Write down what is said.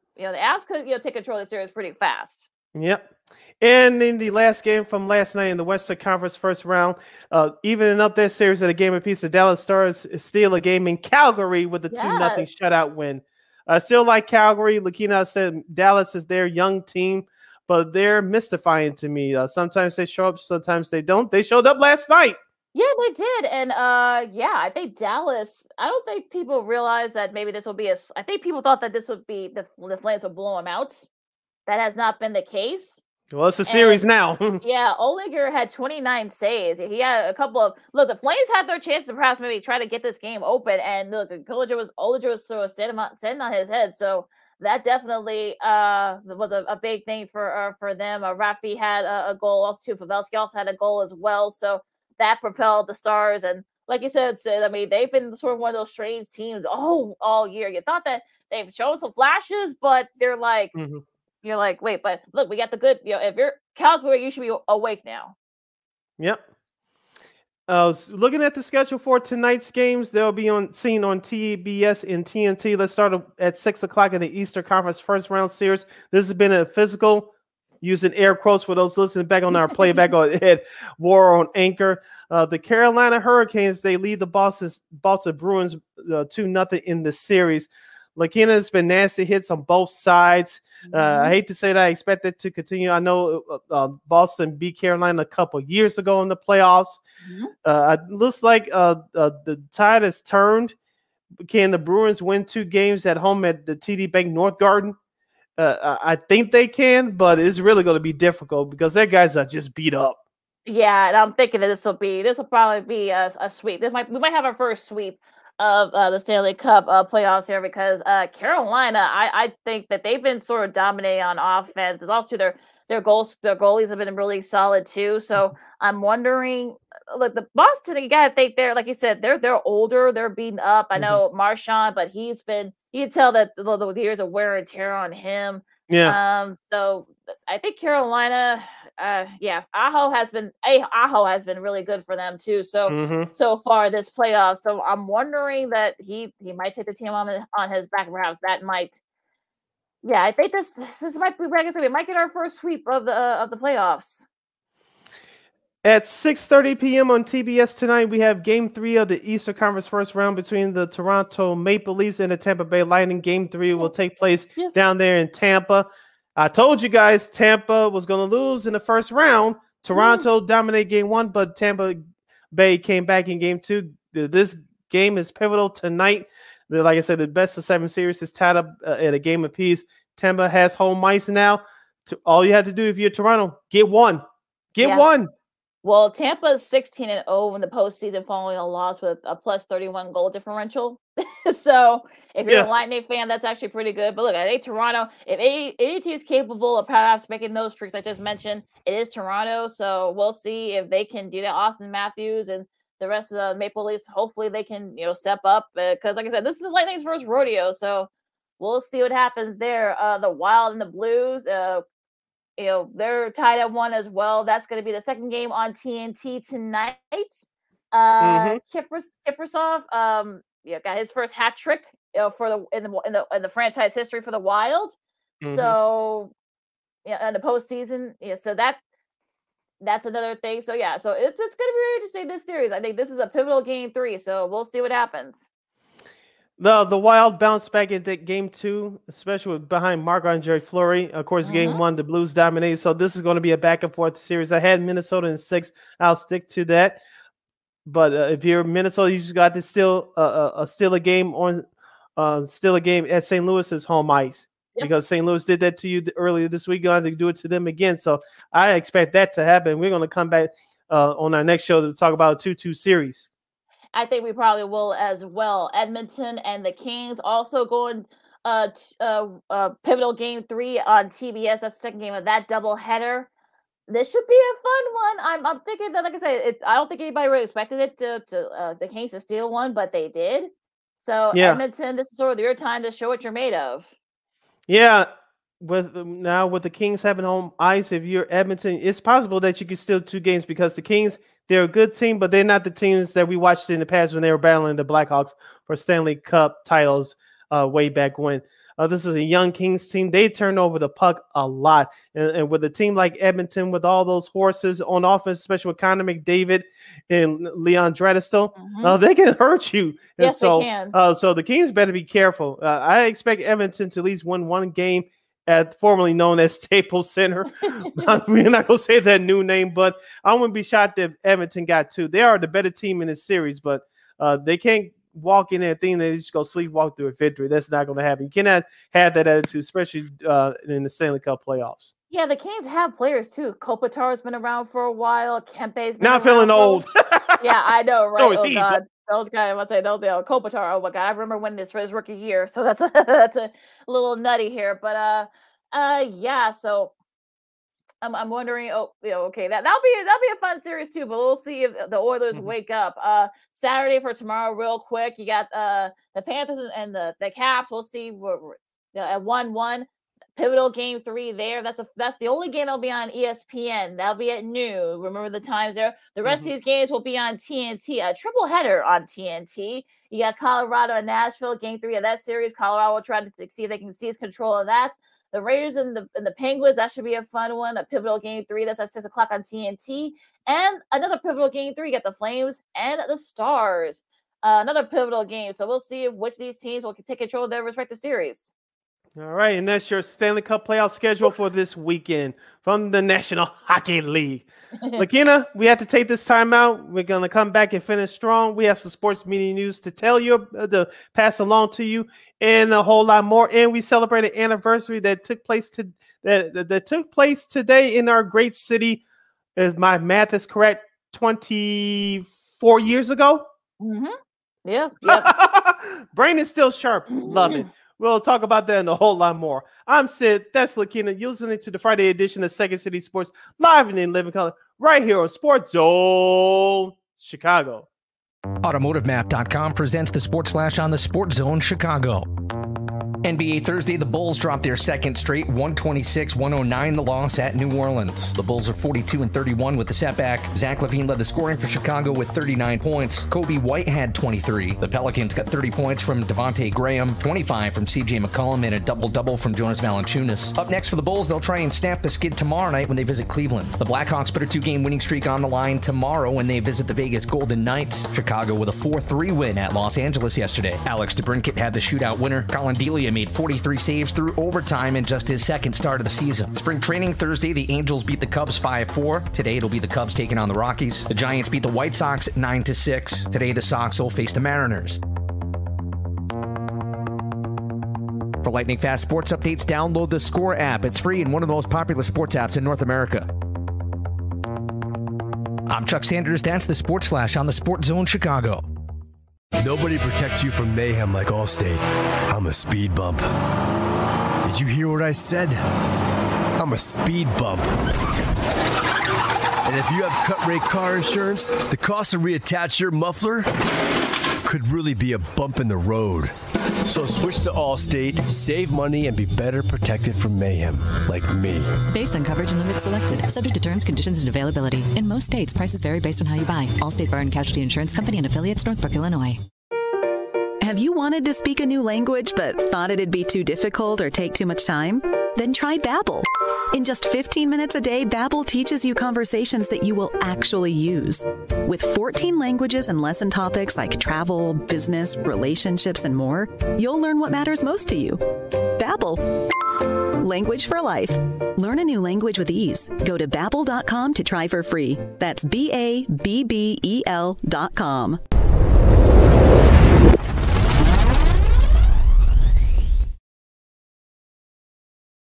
You know, the Avs could you know take control of the series pretty fast. Yep. And in the last game from last night in the Western Conference first round, uh, evening up that series at a game apiece, the Dallas Stars steal a game in Calgary with a 2 nothing shutout win. I still like Calgary. Lakina said Dallas is their young team, but they're mystifying to me. Uh, sometimes they show up, sometimes they don't. They showed up last night. Yeah, they did, and uh, yeah, I think Dallas. I don't think people realize that maybe this will be a I think people thought that this would be the the Flames would blow them out. That has not been the case. Well, it's a series And- now. Yeah, Oettinger had 29 saves. He had a couple of look. The Flames had their chance to perhaps maybe try to get this game open, and look, Oettinger was Oettinger was sort of standing on standing on his head. So that definitely uh was a, a big thing for uh, for them. Uh, Rafi had a, a goal, also too. Pavelski also had a goal as well. So that propelled the Stars. And like you said, Sid, I mean they've been sort of one of those strange teams all all year. You thought that they've shown some flashes, but they're like Mhm. You're like, wait, but look, we got the good. You know, if you're Calgary, you should be awake now. Yep. Uh, looking at the schedule for tonight's games, they'll be on seen on TBS and TNT. Let's start at six o'clock in the Eastern Conference first round series. This has been a physical, using air quotes for those listening back on our playback on it, war on anchor. Uh, the Carolina Hurricanes they lead the Boston Boston Bruins uh, two nothing in the series. Lakina has been nasty hits on both sides. Uh, I hate to say that. I expect it to continue. I know uh, uh, Boston beat Carolina a couple years ago in the playoffs. Mhm. Uh, it looks like uh, uh, the tide has turned. Can the Bruins win two games at home at the TD Bank North Garden? Uh, I I think they can, but it's really going to be difficult because their guys are just beat up. Yeah, and I'm thinking that this will be this will probably be a, a sweep. This might we might have our first sweep of uh, the Stanley Cup uh, playoffs here because uh, Carolina, I, I think that they've been sort of dominating on offense. It's also their their goals their goalies have been really solid too. So I'm wondering, like the Boston, you gotta think they're like you said, they're they're older, they're beaten up. I Mhm. know Marchand, but he's been you can tell that the, the years of wear and tear on him. Yeah, Um, so I think Carolina, uh, yeah, Aho has been a Aho has been really good for them too. So Mhm. so far this playoff. So I'm wondering that he he might take the team on his- on his back. Perhaps that might. Yeah, I think this this, this might be like I said, we might get our first sweep of the uh, of the playoffs. At 6:30 p.m. on TBS tonight, we have Game Three of the Eastern Conference first round between the Toronto Maple Leafs and the Tampa Bay Lightning. Game Three will take place Yes. down there in Tampa. I told you guys Tampa was going to lose in the first round. Toronto dominated Game One, but Tampa Bay came back in Game Two. This game is pivotal tonight. Like I said, the best of seven series is tied up uh, at a game apiece. Tampa has home ice now. All you have to do if you're Toronto, get one, get Yeah. one. Well, Tampa's 16 and 0 in the postseason following a loss with a plus 31 goal differential. so if you're Yeah. a Lightning fan, that's actually pretty good. But look, I think Toronto, if team is capable of perhaps making those streaks I just mentioned, it is Toronto. So we'll see if they can do that. Auston Matthews and the rest of the Maple Leafs, hopefully they can, you know, step up. Because like I said, this is the Lightning's first rodeo. So we'll see what happens there. Uh, the Wild and the Blues, uh, you know they're tied at one as well. That's going to be the second game on TNT tonight. Uh, Kipros Kaprizov, um, yeah, got his first hat trick you know, for the in the in the in the franchise history for the Wild. Mhm. So yeah, in the postseason, yeah. So that that's another thing. So yeah, so it's it's going to be interesting this series. I think this is a pivotal game three. So we'll see what happens. The the Wild bounced back in game two, especially with behind Marc Andre Fleury. Of course, game Mhm. one, the Blues dominated. So this is going to be a back and forth series. I had Minnesota in six. I'll stick to that. But uh, if you're Minnesota, you just got to still uh, uh, uh, still a game on, uh, still a game at St. Louis's home ice Yep. because St. Louis did that to you earlier this week. Going to do it to them again. So I expect that to happen. We're going to come back uh, on our next show to talk about a two-two series. I think we probably will as well. Edmonton and the Kings also going uh, t- uh, uh pivotal game three on TBS. That's the second game of that double header. This should be a fun one. I'm I'm thinking that, like I said, it, I don't think anybody really expected it to to uh, the Kings to steal one, but they did. So Yeah. Edmonton, this is sort of your time to show what you're made of. Yeah, with um, now with the Kings having home ice, if you're Edmonton, it's possible that you could steal two games because the Kings they're a good team, but they're not the teams that we watched in the past when they were battling the Blackhawks for Stanley Cup titles uh, way back when. Uh, this is a young Kings team. They turn over the puck a lot, and, and with a team like Edmonton, with all those horses on offense, especially with Connor McDavid and Leon Draisaitl, Mhm. uh, they can hurt you. And Yes, they so, can. Uh, so the Kings better be careful. Uh, I expect Edmonton to at least win one game at formerly known as Staples Center. We're not gonna say that new name, but I wouldn't be shocked if Edmonton got two. They are the better team in this series, but uh, they can't walk in there thinking they just go sleepwalk through a victory. That's not going to happen. You cannot have that attitude, especially uh, in the Stanley Cup playoffs. Yeah, the Kings have players too. Kopitar's been around for a while. Kempe's been Not feeling old. yeah, I know, right? So is oh he, God, those guys. I must say those. You know, Kopitar. Oh my God, I remember when this for his rookie year. So that's a that's a little nutty here, but uh, uh, yeah. So I'm I'm wondering. Oh, you know, okay, that that'll be that'll be a fun series too. But we'll see if the Oilers Mhm. wake up. Uh, Saturday for tomorrow, real quick. You got uh the Panthers and- and the the Caps. We'll see. We're, we're- you know, at one one. Pivotal game three there. That's a that's the only game that'll be on ESPN. That'll be at noon. Remember the times there. The rest Mhm. of these games will be on TNT. A triple header on TNT. You got Colorado and Nashville, game three of that series. Colorado will try to see if they can seize control of that. The Raiders and the and the Penguins, that should be a fun one. A pivotal game three. That's at six o'clock on TNT. And another pivotal game three. You got the Flames and the Stars. Uh, another pivotal game. So we'll see which of these teams will take control of their respective series. All right, and that's your Stanley Cup playoff schedule for this weekend from the National Hockey League. Lakina, we have to take this time out. We're gonna come back and finish strong. We have some sports media news to tell you, uh, to pass along to you, and a whole lot more. And we celebrate an anniversary that took place to that, that, that took place today in our great city. If my math is correct, twenty four years ago. hmm Yeah. Yep. Brain is still sharp. Love it. We'll talk about that and a whole lot more. I'm Sid. That's Lakina. You're listening to the Friday edition of Second City Sports live and in living color right here on Sports Zone Chicago. AutomotiveMap.com presents the Sports Flash on the Sports Zone Chicago. NBA Thursday, the Bulls dropped their second straight 126 109, the loss at New Orleans. The Bulls are 42 and 31 with the setback. Zach LaVine led the scoring for Chicago with 39 points. Coby White had 23. The Pelicans got 30 points from Devonte' Graham, 25 from CJ McCollum, and a double double from Jonas Valanciunas. Up next for the Bulls, they'll try and snap the skid tomorrow night when they visit Cleveland. The Blackhawks put a two game winning streak on the line tomorrow when they visit the Vegas Golden Knights. Chicago with a 4 3 win at Los Angeles yesterday. Alex DeBrincat had the shootout winner. Collin Delia made 43 saves through overtime in just his second start of the season. Spring training Thursday, the Angels beat the Cubs 5 4. Today, it'll be the Cubs taking on the Rockies. The Giants beat the White Sox 9 6. Today, the Sox will face the Mariners. For lightning fast sports updates, download the Score app. It's free and one of the most popular sports apps in North America. I'm Chuck Sanders. That's the Sports Flash on the Sports Zone Chicago. Nobody protects you from mayhem like Allstate. I'm a speed bump. Did you hear what I said? I'm a speed bump. And if you have cut rate car insurance, the cost to reattach your muffler could really be a bump in the road. So switch to Allstate, save money, and be better protected from mayhem like me. Based on coverage and limits selected, subject to terms, conditions, and availability. In most states, prices vary based on how you buy. Allstate Bar and Casualty Insurance Company and affiliates, Northbrook, Illinois. Have you wanted to speak a new language but thought it'd be too difficult or take too much time? Then try Babbel. In just 15 minutes a day, Babbel teaches you conversations that you will actually use. With 14 languages and lesson topics like travel, business, relationships, and more, you'll learn what matters most to you. Babbel. Language for life. Learn a new language with ease. Go to babbel.com to try for free. That's B A B B E L dot com.